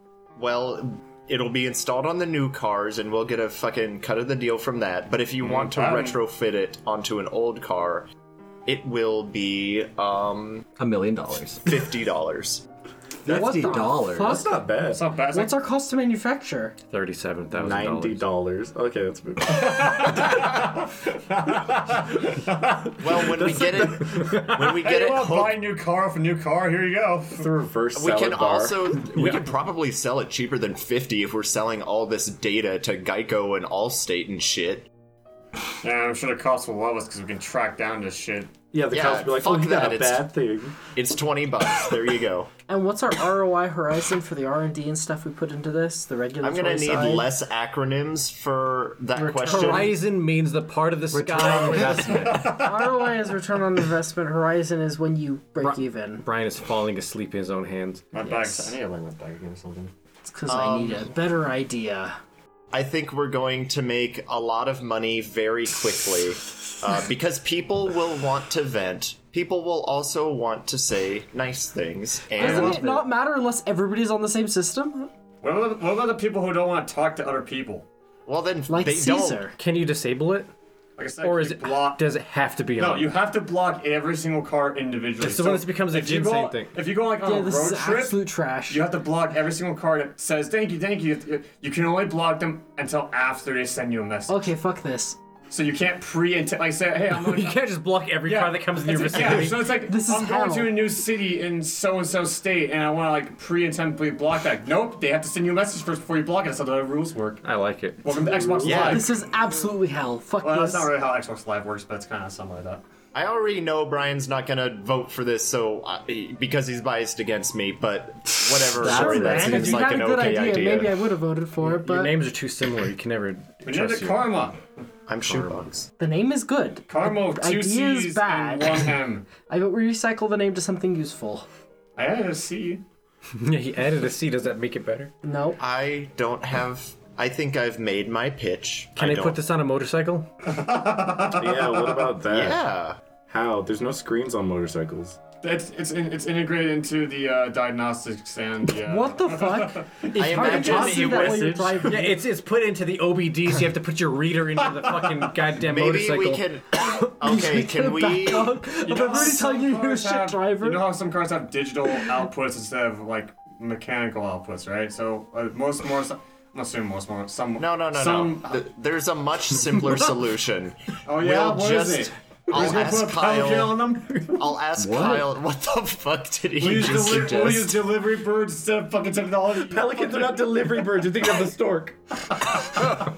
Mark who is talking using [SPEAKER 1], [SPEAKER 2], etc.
[SPEAKER 1] Well, it'll be installed on the new cars, and we'll get a fucking cut of the deal from that. But if you want to
[SPEAKER 2] Um,
[SPEAKER 1] retrofit it onto an old car, it will be um
[SPEAKER 3] A million dollars.
[SPEAKER 1] fifty dollars.
[SPEAKER 4] What
[SPEAKER 3] Fifty
[SPEAKER 4] the
[SPEAKER 3] dollars.
[SPEAKER 5] That's not bad.
[SPEAKER 2] It's not bad. It's like,
[SPEAKER 4] What's our cost to manufacture?
[SPEAKER 5] Ninety
[SPEAKER 6] $37,000.
[SPEAKER 5] dollars. Okay, let's move.
[SPEAKER 1] Well, when we get it, when we get
[SPEAKER 2] hey,
[SPEAKER 1] it
[SPEAKER 2] you want to
[SPEAKER 1] hooked
[SPEAKER 2] buy a new car off a new car? Here you go.
[SPEAKER 5] the reverse
[SPEAKER 1] We can
[SPEAKER 5] salad bar.
[SPEAKER 1] also we can probably sell it cheaper than fifty if we're selling all this data to Geico and Allstate and shit.
[SPEAKER 2] Yeah, I'm sure the cops will love us because we can track down this shit.
[SPEAKER 5] yeah, the
[SPEAKER 1] Yeah,
[SPEAKER 5] cops be like,
[SPEAKER 1] fuck
[SPEAKER 5] "Oh, you got
[SPEAKER 1] that,
[SPEAKER 5] a
[SPEAKER 1] it's-
[SPEAKER 5] bad thing."
[SPEAKER 1] It's twenty bucks. There you go.
[SPEAKER 4] And what's our ROI horizon for the R and D and stuff we put into this? The regulatory
[SPEAKER 1] I'm gonna need
[SPEAKER 4] side?
[SPEAKER 1] less acronyms for that question.
[SPEAKER 6] Horizon means the part of the sky. where-
[SPEAKER 3] investment.
[SPEAKER 4] ROI is return on investment. Horizon is when you break even.
[SPEAKER 6] Brian is falling asleep in his own hands.
[SPEAKER 2] My bag's. I need to lay my bag against something.
[SPEAKER 4] It's because I need a better idea.
[SPEAKER 1] I think we're going to make a lot of money very quickly uh, because people will want to vent. People will also want to say nice things,
[SPEAKER 4] Doesn't
[SPEAKER 1] and
[SPEAKER 4] it not matter unless everybody's on the same system?
[SPEAKER 2] What about, the, what about the people who don't want to talk to other people?
[SPEAKER 1] well, then
[SPEAKER 4] Like
[SPEAKER 1] they
[SPEAKER 4] Caesar.
[SPEAKER 6] Can you disable it?
[SPEAKER 2] Like I said,
[SPEAKER 6] Or
[SPEAKER 2] you
[SPEAKER 6] is it
[SPEAKER 2] block?
[SPEAKER 6] does it have to be
[SPEAKER 2] no,
[SPEAKER 6] on?
[SPEAKER 2] you have to block every single car individually.
[SPEAKER 6] So when it becomes a
[SPEAKER 2] if you
[SPEAKER 6] ginseng
[SPEAKER 2] go,
[SPEAKER 6] thing.
[SPEAKER 2] If you go like on
[SPEAKER 4] Yeah,
[SPEAKER 2] a
[SPEAKER 4] this
[SPEAKER 2] Oh, road
[SPEAKER 4] is
[SPEAKER 2] trip,
[SPEAKER 4] absolute trash.
[SPEAKER 2] you have to block every single car that says thank you, thank you. You can only block them until after they send you a message.
[SPEAKER 4] Okay, fuck this.
[SPEAKER 2] So you can't pre intend like say, hey, I'm
[SPEAKER 6] You
[SPEAKER 2] going.
[SPEAKER 6] can't just block every
[SPEAKER 2] Yeah,
[SPEAKER 6] car that comes in your
[SPEAKER 2] it's- yeah,
[SPEAKER 6] vicinity.
[SPEAKER 2] so it's like
[SPEAKER 4] This is
[SPEAKER 2] I'm going
[SPEAKER 4] hell.
[SPEAKER 2] to a new city in so and so state, and I want to like pre-attemptly block that. Nope, they have to send you a message first before you block it. So the rules work.
[SPEAKER 6] I like it.
[SPEAKER 2] Welcome to Xbox
[SPEAKER 1] Yeah.
[SPEAKER 2] Live.
[SPEAKER 4] This is absolutely hell. Fuck
[SPEAKER 2] Well,
[SPEAKER 4] this.
[SPEAKER 2] that's not really how Xbox Live works, but it's kind of something like that.
[SPEAKER 1] I already know Brian's not gonna vote for this, so I, because he's biased against me. But whatever, sorry, that
[SPEAKER 4] If
[SPEAKER 1] seems
[SPEAKER 4] you
[SPEAKER 1] like
[SPEAKER 4] had
[SPEAKER 1] an
[SPEAKER 4] a good
[SPEAKER 1] okay idea.
[SPEAKER 4] idea, maybe I would have voted for it,
[SPEAKER 6] Your
[SPEAKER 4] but
[SPEAKER 6] names are too similar. You can never
[SPEAKER 2] We need
[SPEAKER 6] trust
[SPEAKER 2] the
[SPEAKER 6] you.
[SPEAKER 2] karma.
[SPEAKER 1] I'm shoebox.
[SPEAKER 4] the name is good.
[SPEAKER 2] Karma of two
[SPEAKER 4] Idea's
[SPEAKER 2] C's
[SPEAKER 4] bad.
[SPEAKER 2] and one M.
[SPEAKER 4] I would recycle the name to something useful.
[SPEAKER 2] I had a C.
[SPEAKER 6] Yeah, he added a C. Does that make it better?
[SPEAKER 4] No.
[SPEAKER 1] I don't have. I think I've made my pitch.
[SPEAKER 6] Can I,
[SPEAKER 1] don't-
[SPEAKER 6] put this on a motorcycle?
[SPEAKER 5] yeah, what about that?
[SPEAKER 1] Yeah.
[SPEAKER 5] How? There's no screens on motorcycles.
[SPEAKER 2] It's it's in, it's integrated into the uh, diagnostics and the. Uh,
[SPEAKER 4] What the fuck?
[SPEAKER 1] I
[SPEAKER 4] How can
[SPEAKER 1] imagine
[SPEAKER 4] you
[SPEAKER 1] it
[SPEAKER 4] see that while
[SPEAKER 1] was.
[SPEAKER 4] you're driving?
[SPEAKER 6] Yeah, it's it's put into the OBD, so you have to put your reader into the fucking goddamn
[SPEAKER 1] Maybe
[SPEAKER 6] motorcycle.
[SPEAKER 1] we can. Okay, can we?
[SPEAKER 4] Back up. I'm
[SPEAKER 2] You know how
[SPEAKER 4] already telling
[SPEAKER 2] some
[SPEAKER 4] you you're a
[SPEAKER 2] cars
[SPEAKER 4] shit
[SPEAKER 2] have-
[SPEAKER 4] driver.
[SPEAKER 2] You know how some cars have digital outputs instead of like mechanical outputs, right? So uh, most more I'm assuming most more. Some.
[SPEAKER 1] No, no, no,
[SPEAKER 2] some,
[SPEAKER 1] no. Th- there's a much simpler solution.
[SPEAKER 2] Oh yeah,
[SPEAKER 1] we'll
[SPEAKER 2] what is
[SPEAKER 1] just.
[SPEAKER 2] it?
[SPEAKER 1] I'll
[SPEAKER 2] We're gonna
[SPEAKER 1] ask
[SPEAKER 2] put a power gel
[SPEAKER 1] Kyle.
[SPEAKER 2] on them.
[SPEAKER 1] I'll ask Kyle. What the fuck did he
[SPEAKER 2] We use,
[SPEAKER 1] just
[SPEAKER 2] deli- we use
[SPEAKER 1] suggest?
[SPEAKER 2] delivery birds instead of fucking technology.
[SPEAKER 5] Pelicans are not delivery birds. You're thinking of the stork.